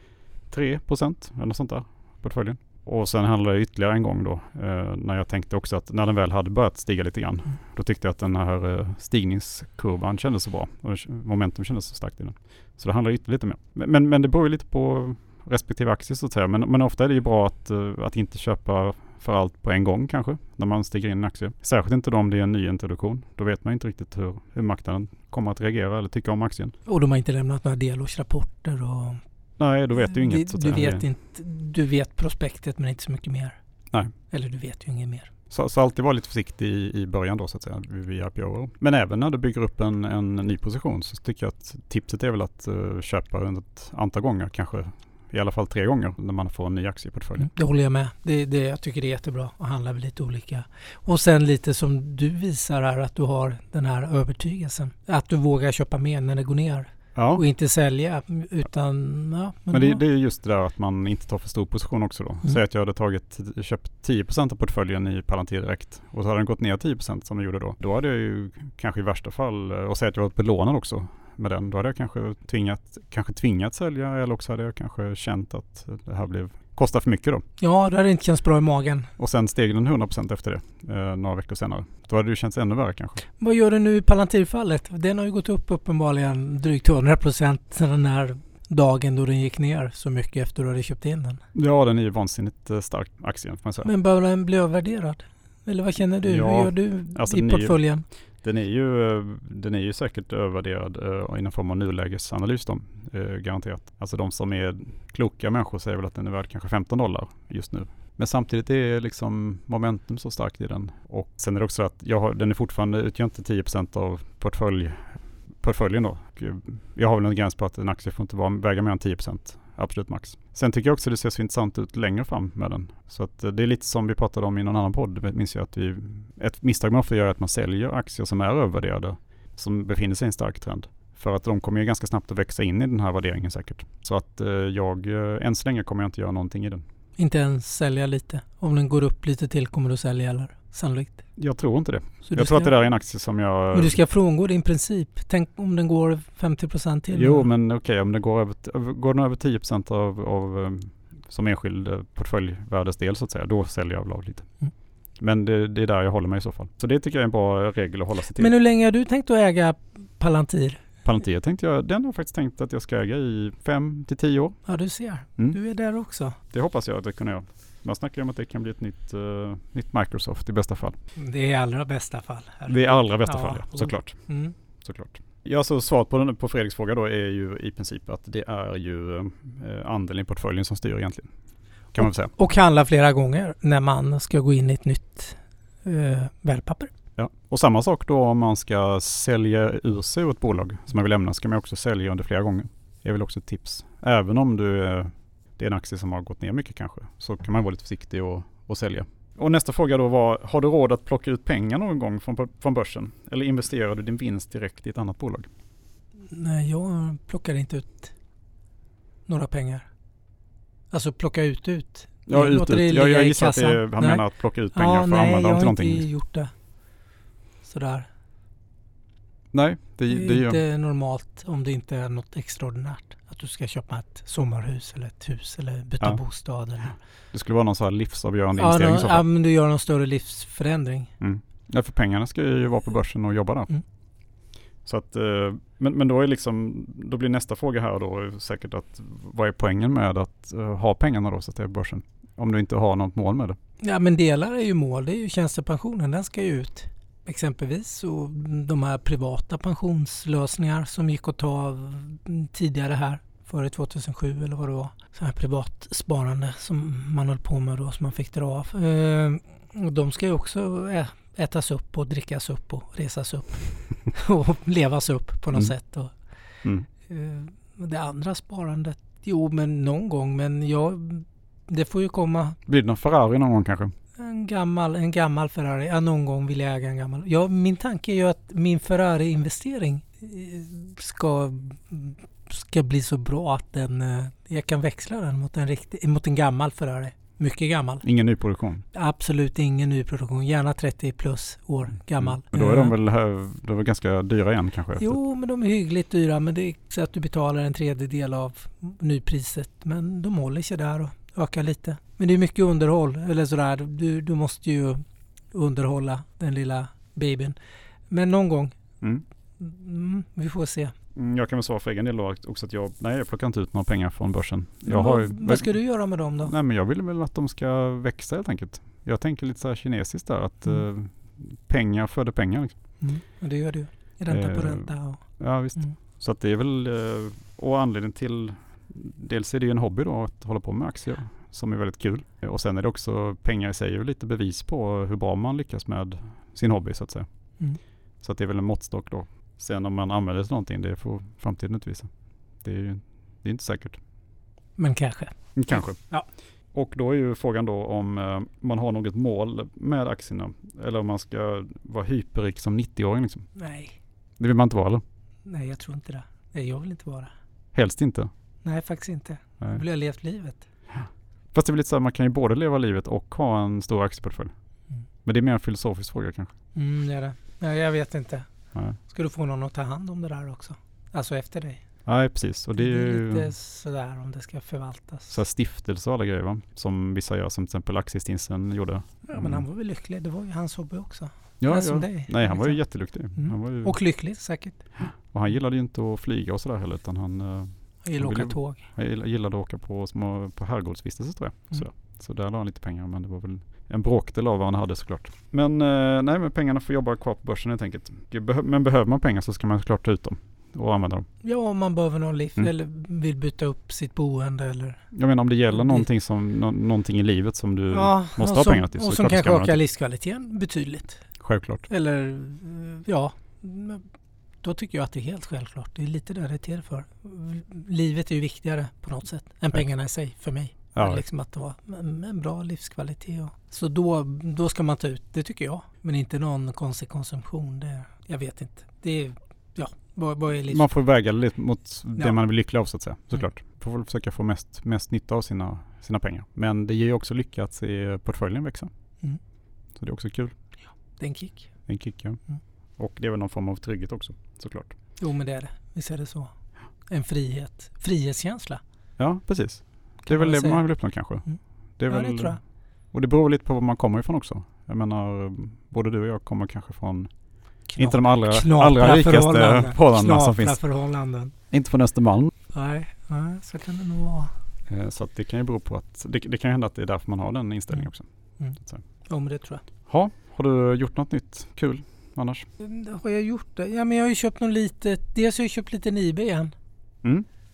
3% eller något sånt där portföljen. Och sen handlade jag ytterligare en gång då eh, när jag tänkte också att när den väl hade börjat stiga lite grann Mm. då tyckte jag att den här eh, stigningskurvan kändes så bra och momentum kändes så starkt i den. Så det handlar ytterligare lite mer. Men, men, men det beror ju lite på respektive aktie så att säga. Men, men ofta är det ju bra att, eh, att inte köpa för allt på en gång kanske när man stiger in i en aktie. Särskilt inte då om det är en ny introduktion. Då vet man inte riktigt hur, hur marknaden kommer att reagera eller tycka om aktien. Och de har inte lämnat några delårsrapporter och... Nej, då vet du ju inget. så Du, att du, säga. vet inte, du vet prospektet men inte så mycket mer. Nej. Eller du vet ju inget mer. Så, så alltid var lite försiktig i, i början då så att säga, vid- vid IPO. Men även när du bygger upp en, en ny position så tycker jag att tipset är väl att eh, köpa under ett antal gånger, kanske i alla fall tre gånger när man får en ny aktie i portföljen. Det håller jag med. Det, det, jag tycker det är jättebra att handla med lite olika. Och sen lite som du visar här att du har den här övertygelsen. Att du vågar köpa mer när det går ner. Ja, Och inte sälja utan... Ja, men det, ja. det är just det där att man inte tar för stor position också då. Säg att jag hade tagit, köpt 10% av portföljen i Palantir direkt och så hade den gått ner 10% som den gjorde då. Då hade jag ju kanske i värsta fall, eh, och säg att jag var belånad också med den, då hade jag kanske tvingat, kanske tvingat sälja eller också hade jag kanske känt att det här blev, kostar för mycket då. ja, det hade inte känts bra i magen. Och sen steg den 100% efter det, eh, några veckor senare. Då hade det ju känts ännu värre kanske. Vad gör du nu i Palantirfallet? Den har ju gått upp uppenbarligen drygt 100 procent sedan den här dagen då den gick ner så mycket efter du hade köpt in den. Ja, den är ju vansinnigt eh, stark aktien får man säga. Men bör den bli övervärderad? Eller vad känner du? Ja, Hur gör du alltså i ny- portföljen? Den är ju, eh, den är ju säkert övervärderad eh, i någon form av nulägesanalys då, eh, garanterat. Alltså de som är kloka människor säger väl att den är värd kanske 15 dollar just nu. Men samtidigt är liksom momentum så starkt i den. Och sen är det också att jag har, den är fortfarande, utgör inte 10% av portfölj, portföljen då. Och Jag har väl en gräns på att en aktie får inte vara, väga mer än 10%. Absolut max. Sen tycker jag också det ser så intressant ut längre fram med den. Så att eh, det är lite som vi pratade om i någon annan podd, minns jag att vi ett misstag man ofta gör är att man säljer aktier som är övervärderade, som befinner sig i en stark trend. För att de kommer ju ganska snabbt att växa in i den här värderingen säkert. Så att eh, jag, eh, än så länge kommer jag inte göra någonting i den. Inte ens sälja lite? Om den går upp lite till kommer du sälja eller? Sannolikt. Jag tror inte det. Så du jag tror att ska- det där är en aktie som jag... Men du ska frångå din princip. Tänk om den går 50 procent till? Jo, men okej, om det går över, t- över- går den över 10 procent av, av eh, som enskild eh, portföljvärdesdel så att säga, då säljer jag väl av lite. Mm. Men det, det är där jag håller mig i så fall. Så det tycker jag är en bra regel att hålla sig till. Men hur länge har du tänkt att äga Palantir? Palantir tänkte jag, den har jag faktiskt tänkt att jag ska äga i 5 till 10 år. Ja, du ser. Mm. Du är där också. Det hoppas jag att det kan göra. Man snackar ju om att det kan bli ett nytt, eh, nytt Microsoft i bästa fall. Det är i allra bästa fall. Det är allra bästa Ja. fall, ja, såklart. Mm. såklart. Ja, så svaret på, den, på Fredriks fråga då är ju i princip att det är ju eh, andelen i portföljen som styr egentligen. Kan man väl säga. Och handla flera gånger när man ska gå in i ett nytt eh, värdepapper. Ja. Och samma sak då om man ska sälja ur sig ett bolag som man vill lämna ska man också sälja under flera gånger. Det är väl också ett tips. Även om du, eh, det är en aktie som har gått ner mycket kanske så kan man vara lite försiktig och, och sälja. Och nästa fråga då var, har du råd att plocka ut pengar någon gång från, från börsen? Eller investerar du din vinst direkt i ett annat bolag? Nej, jag plockar inte ut några pengar. Alltså plocka ut ut. Ja, ut, Låter det ut. Jag, ligga jag i gissar att det, kassan? är- han Nej. menar att plocka ut pengar ja, för att nej, använda jag dem har inte till någonting. gjort det. Sådär. Nej, det, Det det, är gör- inte normalt om det inte är något extraordinärt. Att du ska köpa ett sommarhus eller ett hus eller byta Ja. bostad. Eller. det skulle vara någon så här livsavgörande Ja, investering i nå- så ja, fall. men du gör någon större livsförändring. Ja, för pengarna ska ju vara på börsen och jobba där. Mm. Så att, eh, men, men då, är liksom, då blir nästa fråga här då säkert att vad är poängen med att eh, ha pengarna då så att det är på börsen? Om du inte har något mål med det. Ja men delar är ju mål, det är ju tjänstepensionen, den ska ju ut. Exempelvis och de här privata pensionslösningar som gick att ta av tidigare här, före 2007 eller vad det var. Så här privatsparande som man höll på med då som man fick dra av. Eh, och de ska ju också ä- ätas upp och drickas upp och resas upp och levas upp på något Mm. sätt. Och, Mm. Eh, det andra sparandet, jo men någon gång men jag, det får ju komma Blir det någon Ferrari någon gång kanske? en gammal, en gammal Ferrari. Ja, någon gång vill jag äga en gammal. Ja, min tanke är ju att min Ferrari-investering eh, ska, ska bli så bra att den, eh, jag kan växla den mot en, riktig, mot en gammal Ferrari. Mycket gammal. Ingen nyproduktion. Absolut ingen nyproduktion. Gärna 30 plus år gammal. Mm. Men då är de Eh, väl, här- de är väl ganska dyra igen kanske? efter- Jo, men de är hyggligt dyra. Men det är så att du betalar en tredjedel av nypriset. Men de håller sig där och ökar lite. Men det är mycket underhåll. Eller sådär. Du, du måste ju underhålla den lilla babyn. Men någon gång. Mm. Mm, vi får se. Mm, Jag kan väl svara för egen del då också att jag, nej jag plockar inte ut några pengar från börsen. Jag har, vad, vad ska du göra med dem då? Nej men jag vill väl att de ska växa helt enkelt. Jag tänker lite så här kinesiskt där att Mm. eh, pengar föder pengar. Liksom. Mm. och Det gör du. Ränta på Eh, ränta. Och, Ja visst. mm. Så att det är väl, eh, och anledningen till, dels är det ju en hobby då att hålla på med aktier som är väldigt kul. Och sen är det också, pengar i sig är ju lite bevis på hur bra man lyckas med sin hobby så att säga. Mm. Så att det är väl en måttstock då. Sen om man använder det till någonting, det får framtiden utvisa. Det är ju det är inte säkert. Men kanske. Kanske. Ja. Och då är ju frågan då om eh, man har något mål med aktierna. Eller om man ska vara hyperrik som 90-åring. Liksom. Nej, Det vill man inte vara eller? nej jag tror inte det. Nej, jag vill inte vara. Helst inte. Nej, faktiskt inte. Nej. Jag vill ha levt livet. Fast det är väl lite så här, man kan ju både leva livet och ha en stor aktieportfölj. Mm. Men det är mer en filosofisk fråga kanske. Mm, det är det. Nej, jag vet inte. Nej, Ska du få någon att ta hand om det där också? Alltså efter dig. Nej precis. Och det är ju lite sådär om det ska förvaltas. så här stiftelser och alla grejer va? Som vissa gör, som till exempel Axelstinsen gjorde. ja, men han var väl lycklig. Det var ju hans hobby också. Ja, men ja. som dig. Nej, han var ju liksom. jätteduktig. Mm. Han var ju, och, Och lycklig säkert. han gillade ju inte att flyga och sådär heller, utan han, eh, Han gillar Han att åka ville- tåg. han gill- gillade att åka på, små, på herrgårdsvistelse tror jag. Mm. Så, så där la han lite pengar, men det var väl en bråkdel av vad han hade såklart. Men eh, nej, men pengarna får jobba kvar på börsen helt enkelt. Behö- Men behöver man pengar så ska man såklart ta ut dem och använda dem. Ja, om man behöver någon liv Mm. eller vill byta upp sitt boende eller... Jag menar om det gäller Det- någonting, som, nå- någonting i livet som du ja, måste och ha som, pengar till, så Och klart som ska kanske man ökar inte- livskvaliteten betydligt. självklart. Eller eh, ja, men då tycker jag att det är helt självklart. Det är lite där det är till för. Livet är ju viktigare på något sätt än pengarna i sig för mig. Ja, Liksom att det var en en bra livskvalitet. Och, så då, då ska man ta ut, det tycker jag. Men inte någon konstig konsumtion. Det, jag vet inte. Det är, ja, vad, vad är liksom livs... man får väga lite mot det Ja. Mm. man blir lycklig av så att säga. Såklart. Får väl försöka få mest, mest nytta av sina, sina pengar. Men det ger ju också lycka att se portföljen växa. Mm. Så det är också kul. Det är en kick. En kick ja. Och det är väl någon form av trygghet också såklart. Jo men det är det. Visst är det så. En frihet. Frihetskänsla. Ja, precis. det är man väl det säga. man vill uppnå kanske. Mm. Det är Ja, väl, det tror jag. Och det beror lite på var man kommer ifrån också. Jag menar, både du och jag kommer kanske från, inte de allra, Knapra allra rikaste förhållanden. förhållandena som Knapra finns. förhållanden. Inte från Östermalm. Nej, nej, så kan det nog vara. Eh, Så att det kan ju bero på att det, det kan ju hända att det är därför man har den inställningen Mm. också. Mm. Så att säga. Ja, men det tror jag. Ha, har du gjort något nytt kul annars? Mm, Har jag gjort det? Ja, men jag har ju köpt något litet. Dels har jag köpt lite Nibe igen.